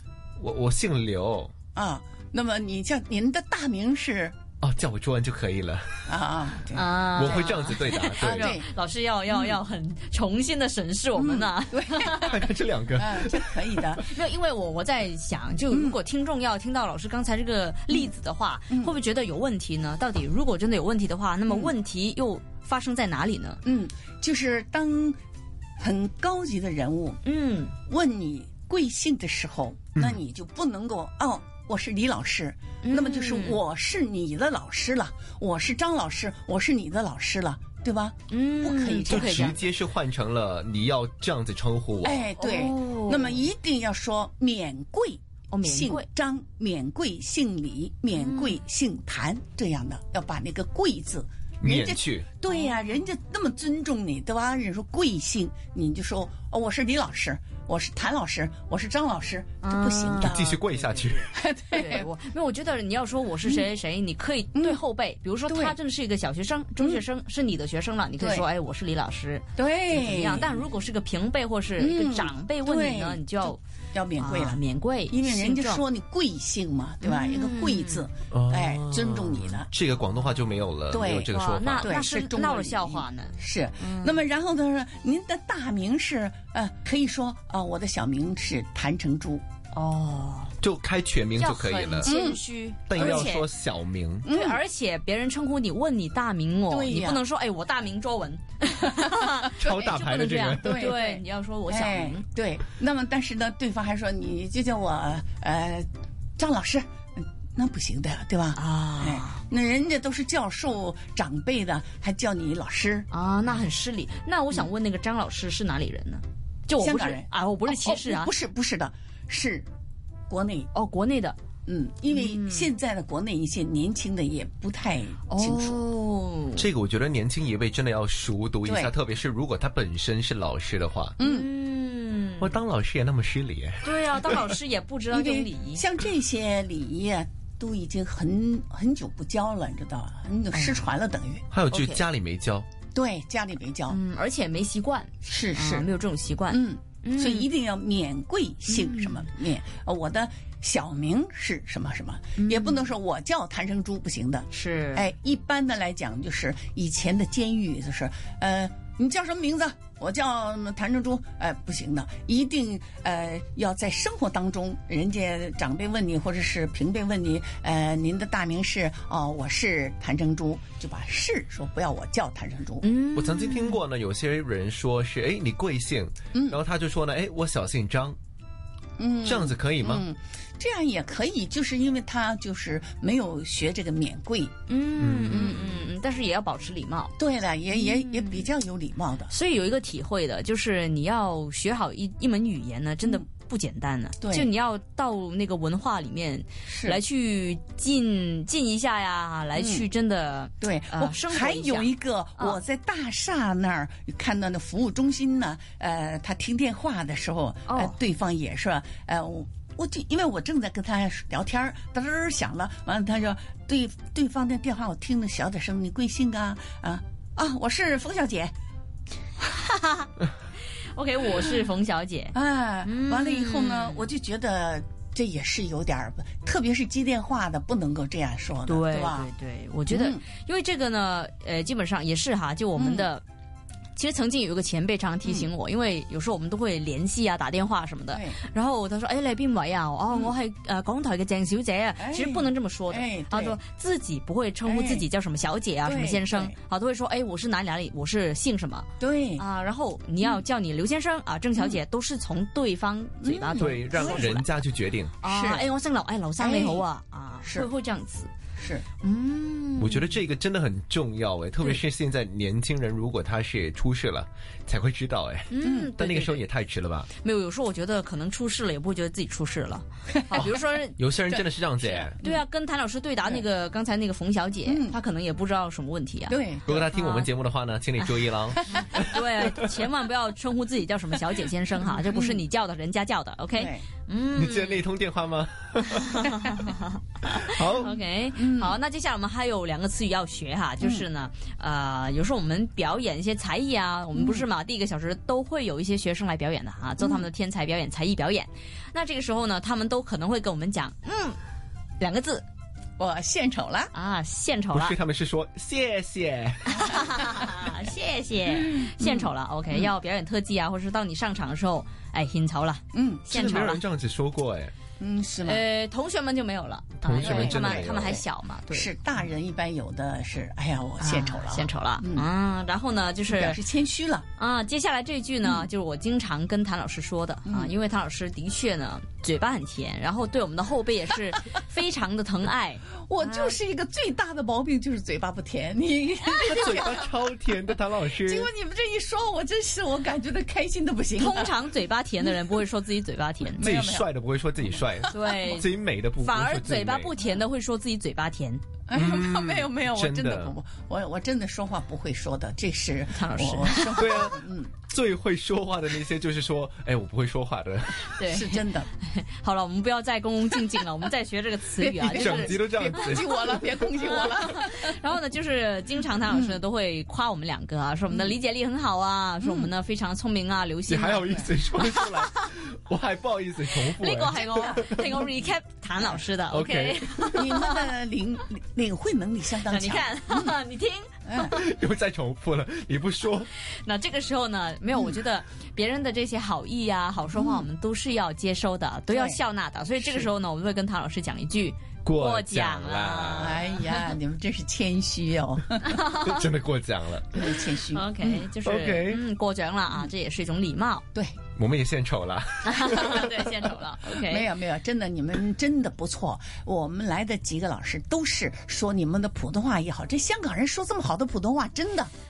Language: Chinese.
我我姓刘，啊，那么你叫您的大名是哦，叫我庄就可以了。啊啊，对啊我会这样子对答，啊对，对嗯老师要要要很重新的审视我们呐、对， 看看这两个。啊嗯，这可以的。 没有，因为我我在想，就嗯如果听众要听到老师刚才这个例子的话，会不会觉得有问题呢？到底如果真的有问题的话，那么问题又发生在哪里呢？嗯，就是当很高级的人物嗯，问你贵姓的时候，那你就不能够哦，我是李老师，那么就是嗯我是你的老师了，我是张老师，我是你的老师了，对吧？嗯不可以就这样不可以这直样。接是换成了你要这样子称呼我，哎，对，哦那么一定要说免贵。哦免姓贵张，免贵姓李，免贵姓谭，这样的要把那个“贵”字，人免家去。对呀、人家那么尊重你，对吧？人家说贵姓，你就说哦，我是李老师，我是谭老师，我是张老师，这不行的。继续跪下去，啊对我，因为我觉得你要说我是谁谁谁，你可以对后辈，比如说嗯对嗯他真的是一个小学生、中学生，是你的学生了，你可以对说，哎，我是李老师，怎对，么样？但如果是个平辈或是一个嗯长辈问你呢，对你就要要免贵了，啊免嗯贵，啊因为人家姓郑说你贵姓嘛，对吧？一个贵字，哦哎，尊重你的。这个广东话就没有了，对没有这个哇说那法。对那是中国闹了礼仪笑话呢。是，嗯那么然后他说：“您的大名是呃，可以说啊、呃我的小名是谭成珠。哦，就开全名要就可以很了，谦嗯虚，但而要且嗯说小名。对，而且别人称呼你问你大名哦，对呀你不能说哎我大名周文，超大牌的哎就不能这这样个，对对对你要说我小哎名，对，那么但是呢，对方还说你就叫我呃张老师，嗯那不行的，对吧？哎啊。，那人家都是教授长辈的，还叫你老师，啊，那很失礼。那我想问那个张老师是哪里人呢？就我香不港是人啊，我不是歧视哦啊不，是不是的，是国内，哦，国内的嗯，因为现在的国内一些年轻的也不太清楚，哦，这个我觉得年轻一辈真的要熟读一下，对特别是如果他本身是老师的话，嗯，我当老师也那么失礼，对啊，当老师也不知道这种 因礼为仪。像这些礼仪啊，都已经很很久不教了，你知道吧？很久失传了，等于、还有句 OK 家里没教，对家里没教，嗯，而且没习惯，是啊嗯是，嗯没有这种习惯。嗯嗯，所以一定要免贵姓什么免。呃我的小名是什么什么，嗯也不能说我叫谭生珠不行的。是，哎，一般的来讲，就是以前的监狱就是，呃，你叫什么名字？我叫谭成珠。哎、不行的，一定呃要在生活当中，人家长辈问你，或者是平辈问你，呃，您的大名是哦，我是谭成珠，就把是说不要我叫谭成珠。嗯我曾经听过呢，有些人说是哎你贵姓，嗯然后他就说呢哎我小姓张，嗯，这样子可以吗？嗯，这样也可以，就是因为他就是没有学这个免贵。嗯嗯嗯嗯，但是也要保持礼貌。对了，也也也比较有礼貌的。所以有一个体会的，就是你要学好一一门语言呢，真的不简单呢、嗯对就你要到那个文化里面是嗯来去进进一下呀，来去真的、对，呃我生活还一有下一个，啊我在大厦那儿看到那服务中心呢，呃，他听电话的时候，哦呃，对方也说，呃，我我就因为我正在跟他聊天儿，噔噔噔响了，完了他说对对方的电话我听得小点声，你贵姓啊？啊啊，我是冯小姐。OK，我是冯小姐啊。完了以后呢嗯，我就觉得这也是有点儿，特别是接电话的不能够这样说的，对吧？对对，我觉得、嗯因为这个呢，呃，基本上也是哈，就我们的。嗯其实曾经有一个前辈常提醒我，因为有时候我们都会联系啊、打电话什么的。对然后他说：“哎，你係邊位啊？哦，我係呃港台嘅鄭小姐啊。嗯哎其实不能这么说的，哎他对说自己不会称呼自己叫什么小姐啊、哎什么先生对嗯对，好，都会说：哎，我是哪里哪里，我是姓什么对，啊。然后你要叫你刘先生啊、郑小姐，嗯都是从对方嘴巴中对，让说出来人家去决定。啊是，哎，我姓刘，哎，刘生你好啊，啊，是会会这样子，是。嗯，我觉得这个真的很重要哎，特别是现在年轻人，如果他是出事了，才会知道哎。嗯，但那个时候对也太迟了吧？对没有，有时候我觉得可能出事了，也不会觉得自己出事了。啊，比如 说，有些人真的是这样子哎。对啊，跟谭老师对答那个刚才那个冯小姐嗯，她可能也不知道什么问题啊。对，如果他听我们节目的话呢，请你注意了。哦对，啊千万不要称呼自己叫什么小姐先生哈，这不是你叫的，人家叫的。OK，对嗯，嗯你记得那通电话 吗？好， OK，、好，嗯那接下来我们还有两个词语要学哈，就是呢，呃，有时候我们表演一些才艺啊，我们不是嘛，第一个小时都会有一些学生来表演的哈，做他们的天才表演、才艺表演。那这个时候呢，他们都可能会跟我们讲，嗯，两个字我献丑了。啊，献丑不了是，，他们是说谢谢。啊， 谢谢，献丑了。OK，要表演特技啊，或是到你上场的时候，哎，献丑了，嗯真献的丑没有了人。这样子说过哎，嗯，是吗？呃，同学们就没有了，啊同学因为们他真的们没有他们还小嘛，对，是大人一般有的是，哎呀，我啊献丑了，献丑了，嗯嗯，然后呢，就是表示谦虚了。啊，接下来这句呢，嗯就是我经常跟谭老师说的啊，因为谭老师的确呢，嘴巴很甜，然后对我们的后辈也是非常的 疼爱。我就是一个最大的毛病，就是嘴巴不甜。你， 他嘴巴超甜的，谭老 师。经过你们这一说，我真是我感觉到开心的不行了。通常嘴巴甜的人不会说自己嘴巴甜，自己帅的不会说自己帅，对，自己美的不反而不会说自己嘴巴美嗯不甜的会说自己嘴巴甜。哎呦，没有没有，我真真的的不，我我真的说话不会说的，这是唐老师我我生活对 啊，嗯最会说话的那些就是说，哎，我不会说话 的，对，是真 的。好了，我们不要再恭恭敬敬了，我们再学这个 词语啊，就整集是。都这样攻击子。我了，别攻击我了。然后呢，就是经常谭老师呢都会夸我们两个啊，说我们的理解力很好啊，说我们呢非常聪明啊，嗯留你心还啊。好意思说出 来，我还不好意思重复、哎呢個係我係我 recap 谭老师的 OK ，OK。你们的领领领会能力相当那强。 你，看，你听。又再重复了，你不说，那这个时候呢，没有，我觉得别人的这些好意啊、好说话，我们都是要接收的，都要笑纳的。所以这个时候呢，我们会跟唐老师讲一句过奖奖啦啦，哎呀，你们真是谦虚哦，真的过奖了，真的谦虚。 ，OK，就是 OK 嗯，过奖了啊，这也是一种礼貌。对，我们也献丑了。 对，献丑了，OK。没有没有，真的你们真的不错。我们来的几个老师都是说你们的普通话也好，这香港人说这么好的普通话，真的，